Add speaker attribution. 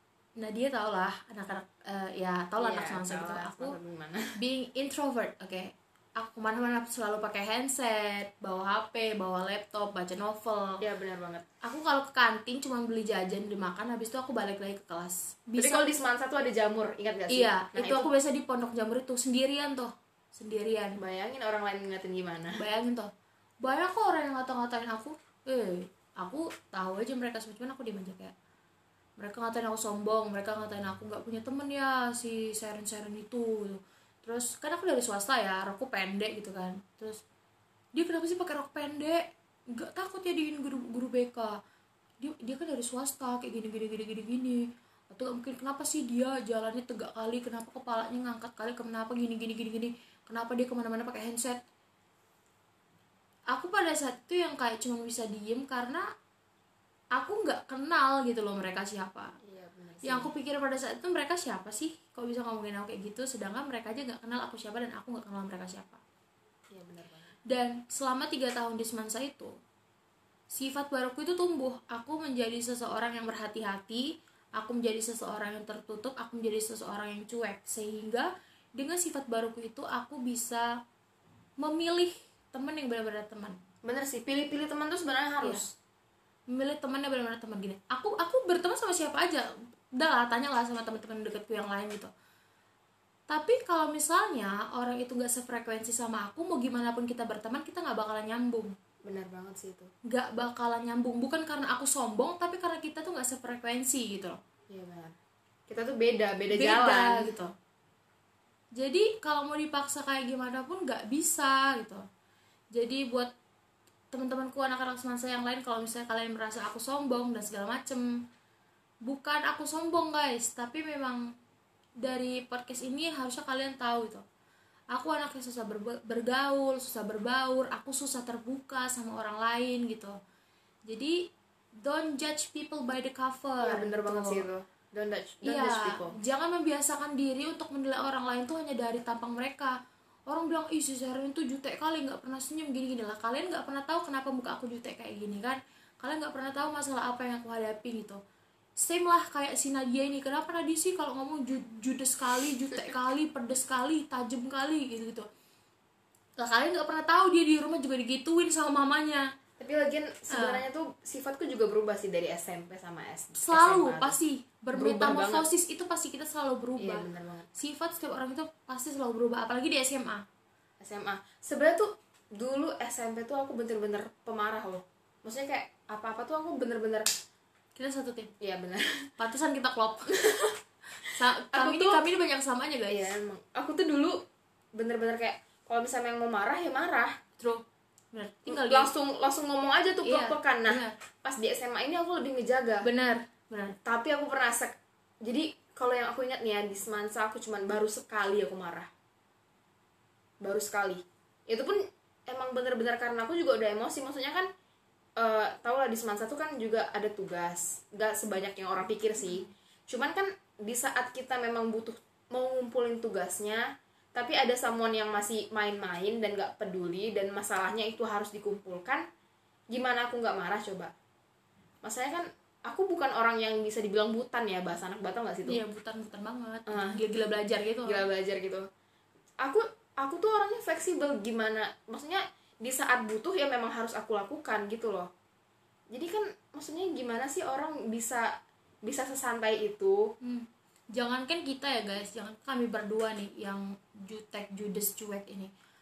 Speaker 1: Nadia tau lah anak-anak eh, ya tau lah
Speaker 2: Iya,
Speaker 1: anak semangsa gitu aku
Speaker 2: Gimana?
Speaker 1: being introvert oke aku kemana-mana selalu pakai handset bawa hp bawa laptop baca novel
Speaker 2: Ya benar banget.
Speaker 1: aku kalau ke kantin cuma beli jajan beli makan habis itu aku balik lagi ke kelas
Speaker 2: Tapi kalau di Semansa tuh ada jamur, ingat gak sih?
Speaker 1: iya
Speaker 2: Nah,
Speaker 1: itu, aku biasa di pondok jamur itu sendirian tuh sendirian
Speaker 2: bayangin orang lain ngeliatin gimana.
Speaker 1: bayangin tuh banyak kok orang yang ngata-ngatain aku eh aku tahu aja mereka semua cuman aku diem aja kayak mereka ngatain aku sombong mereka ngatain aku nggak punya temen ya si Sharon Sharon itu gitu. terus kan aku dari swasta ya rokku pendek gitu kan terus dia kenapa sih pakai rok pendek nggak takut ya diin guru guru BK dia dia kan dari swasta kayak gini gini gini gini gini atau nggak mungkin kenapa sih dia jalannya tegak kali kenapa kepalanya ngangkat kali kenapa gini gini gini gini kenapa dia kemana-mana pakai handset aku pada saat itu yang kayak cuma bisa diem karena aku nggak kenal gitu loh mereka siapa
Speaker 2: Iya benar.
Speaker 1: yang aku pikir pada saat itu mereka siapa sih kok bisa ngomongin aku kayak gitu sedangkan mereka aja nggak kenal aku siapa dan aku nggak kenal mereka siapa
Speaker 2: Iya benar banget.
Speaker 1: dan selama tiga tahun di semansa itu sifat baruku itu tumbuh aku menjadi seseorang yang berhati-hati aku menjadi seseorang yang tertutup aku menjadi seseorang yang cuek sehingga dengan sifat baruku itu aku bisa memilih teman yang benar-benar teman
Speaker 2: Bener sih, pilih-pilih teman tuh
Speaker 1: Iya.
Speaker 2: sebenarnya harus.
Speaker 1: memilih temannya benar-benar teman gini aku aku berteman sama siapa aja udah lah tanyalah sama teman-teman dekatku yang lain gitu tapi kalau misalnya orang itu nggak sefrekuensi sama aku mau gimana pun kita berteman kita nggak bakalan nyambung
Speaker 2: Benar banget sih itu.
Speaker 1: nggak bakalan nyambung bukan karena aku sombong tapi karena kita tuh nggak sefrekuensi gitu loh
Speaker 2: Iya benar. Kita tuh beda, beda,
Speaker 1: beda
Speaker 2: jalan.
Speaker 1: gitu jadi kalau mau dipaksa kayak gimana pun nggak bisa gitu jadi buat teman-temanku anak-anak semasa yang lain kalau misalnya kalian merasa aku sombong dan segala macem bukan aku sombong guys tapi memang dari podcast ini harusnya kalian tahu itu aku anaknya susah berbe- bergaul susah berbaur aku susah terbuka sama orang lain gitu jadi don't judge people by the cover
Speaker 2: Iya benar banget
Speaker 1: gitu.
Speaker 2: sih itu. Don't judge, don't
Speaker 1: Iya,
Speaker 2: judge people.
Speaker 1: jangan membiasakan diri untuk menilai orang lain tuh hanya dari tampang mereka. Orang bilang, ih si Sharon itu jutek kali, nggak pernah senyum gini-gini lah. Kalian nggak pernah tahu kenapa muka aku jutek kayak gini kan? Kalian nggak pernah tahu masalah apa yang aku hadapi gitu. Same lah kayak si Nadia ini. Kenapa Nadia sih kalau ngomong ju- judes kali, jutek kali, pedes kali, tajam kali gitu-gitu. Lah kalian nggak pernah tahu dia di rumah juga digituin sama mamanya.
Speaker 2: Tapi lagian
Speaker 1: Ah.
Speaker 2: sebenarnya tuh sifatku juga berubah sih dari SMP sama SD.
Speaker 1: Selalu
Speaker 2: SMA.
Speaker 1: pasti
Speaker 2: Berubah banget.
Speaker 1: bermetamorfosis itu pasti kita selalu
Speaker 2: Iya
Speaker 1: berubah.
Speaker 2: benar banget.
Speaker 1: sifat setiap orang itu pasti selalu berubah apalagi di SMA
Speaker 2: SMA. Sebenarnya tuh dulu SMP tuh aku bener-bener pemarah loh. Maksudnya kayak apa-apa tuh aku bener-bener
Speaker 1: kita satu tim
Speaker 2: Iya benar.
Speaker 1: pantesan kita klop Sa- kami ini
Speaker 2: tuh-
Speaker 1: kami ini banyak kesamaannya guys
Speaker 2: Iya emang. Aku tuh dulu bener-bener kayak kalau misalnya yang mau marah ya marah.
Speaker 1: true benar tinggal di
Speaker 2: langsung langsung ngomong aja tuh
Speaker 1: Iya,
Speaker 2: pekan. Nah,
Speaker 1: benar.
Speaker 2: pas di SMA ini aku lebih ngejaga.
Speaker 1: benar benar
Speaker 2: Tapi aku pernah sek. Jadi kalau yang aku ingat nih ya di semansa aku cuman baru sekali aku marah. Baru sekali. Itu pun emang bener-bener karena aku juga udah emosi. Maksudnya kan eh tau lah di semansa tuh kan juga ada tugas. Gak sebanyak yang orang pikir sih. Cuman kan di saat kita memang butuh mau ngumpulin tugasnya tapi ada someone yang masih main-main dan gak peduli dan masalahnya itu harus dikumpulkan gimana aku nggak marah coba masalahnya kan aku bukan orang yang bisa dibilang butan ya bahasa anak batam nggak sih tuh
Speaker 1: iya butan butan banget
Speaker 2: Ah.
Speaker 1: gila gila belajar gitu
Speaker 2: gila belajar gitu aku aku tuh orangnya fleksibel gimana maksudnya di saat butuh ya memang harus aku lakukan gitu loh jadi kan maksudnya gimana sih orang bisa bisa sesantai itu
Speaker 1: Hmm. jangankan kita ya guys jangan kami berdua nih yang jutek judes cuek ini